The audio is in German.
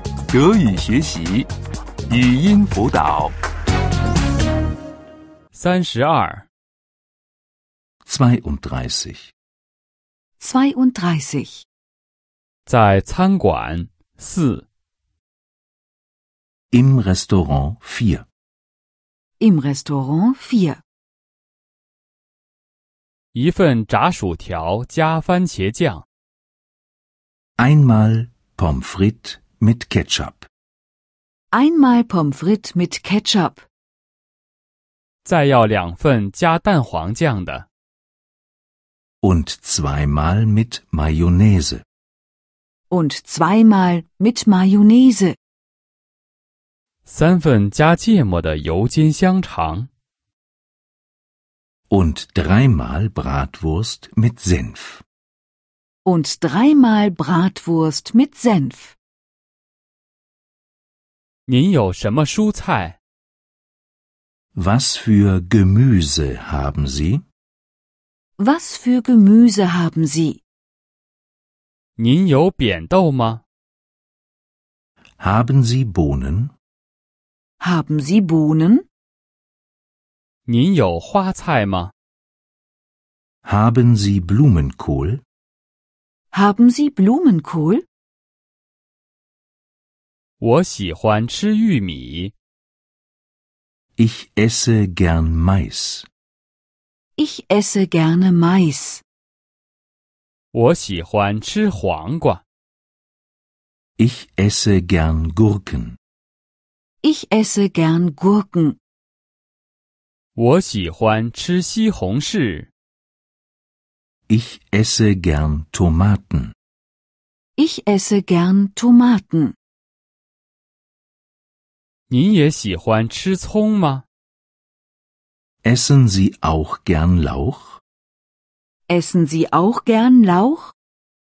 德语学习，语音辅导。三十二， 32. 32. 在餐馆四， Im Restaurant 4. Im Restaurant 4. 一份炸薯条加番茄酱， Einmal Pommes frites mit Ketchup. Einmal Pommes frites mit Ketchup. 再要两份加蛋黄酱的， Und zweimal mit Mayonnaise. Und zweimal mit Mayonnaise. 三份加芥末的油煎香肠， Und dreimal Bratwurst mit Senf. Und dreimal Bratwurst mit Senf. 您有什么蔬菜？ Was für Gemüse haben Sie? Was für Gemüse haben Sie? 您有扁豆吗？ Haben Sie Bohnen? Haben Sie Bohnen? 您有花菜吗？ Haben Sie Blumenkohl? Haben Sie Blumenkohl? 我喜欢吃玉米， Ich esse gern Mais. Ich esse gerne Mais. 我喜欢吃黄瓜， Ich esse gern Gurken. Ich esse gern Gurken. 我喜欢吃西红柿， Ich esse gern Tomaten. Ich esse gern Tomaten. 您也喜欢吃葱吗？ Essen Sie auch gern Lauch? Essen Sie auch gern Lauch?